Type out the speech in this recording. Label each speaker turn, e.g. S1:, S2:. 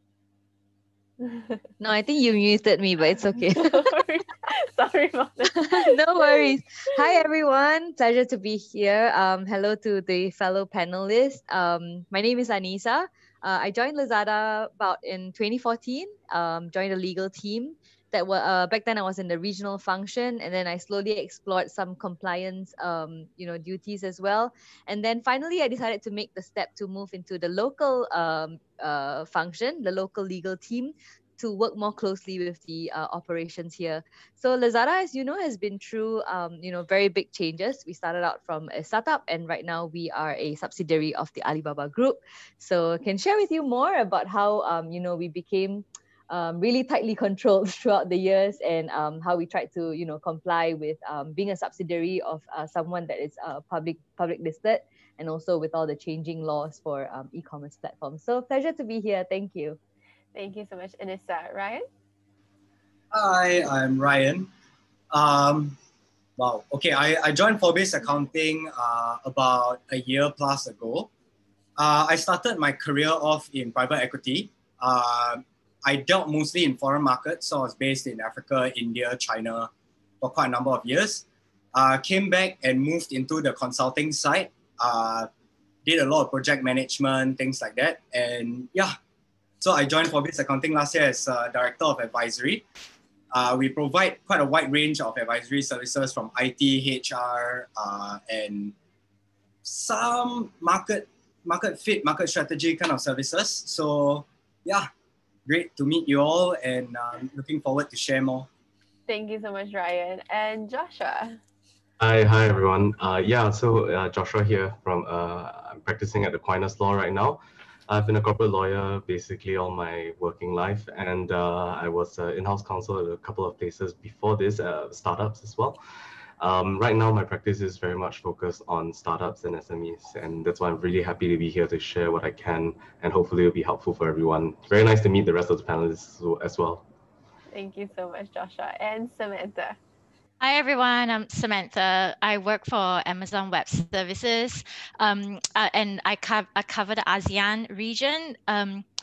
S1: no, I think you muted me, but it's okay.
S2: Sorry about that.
S1: no worries. Hi, everyone. Pleasure to be here. Um, hello to the fellow panelists. Um, my name is Anissa. Uh, I joined Lazada about in 2014. Um, joined a legal team that were uh, back then I was in the regional function, and then I slowly explored some compliance, um, you know, duties as well. And then finally, I decided to make the step to move into the local um, uh, function, the local legal team, to work more closely with the uh, operations here. So Lazada, as you know, has been through um, you know very big changes. We started out from a startup, and right now we are a subsidiary of the Alibaba Group. So can share with you more about how um, you know we became um, really tightly controlled throughout the years and um, how we tried to you know comply with um, being a subsidiary of uh, someone that is uh, public public listed and also with all the changing laws for um, e-commerce platforms so pleasure to be here thank you
S2: thank you so much anissa ryan
S3: hi i'm ryan um, wow okay i, I joined forbes accounting uh, about a year plus ago uh, i started my career off in private equity uh, I dealt mostly in foreign markets. So I was based in Africa, India, China for quite a number of years. Uh, came back and moved into the consulting side. Uh, did a lot of project management, things like that. And yeah, so I joined Forbes Accounting last year as uh, Director of Advisory. Uh, we provide quite a wide range of advisory services from IT, HR, uh, and some market market fit, market strategy kind of services. So yeah, great to meet you all and um, looking forward to share more.
S2: Thank you so much, Ryan. And Joshua.
S4: Hi, hi everyone. Uh, yeah, so uh, Joshua here from, uh, I'm practicing at Aquinas Law right now. I've been a corporate lawyer basically all my working life, and uh, I was in-house counsel at a couple of places before this, uh, startups as well. Um, right now, my practice is very much focused on startups and SMEs, and that's why I'm really happy to be here to share what I can, and hopefully it'll be helpful for everyone. Very nice to meet the rest of the panelists as well.
S2: Thank you so much, Joshua. And Samantha.
S5: Hi everyone, I'm Samantha. I work for Amazon Web Services, um, uh, and I, co- I cover the ASEAN region. Um,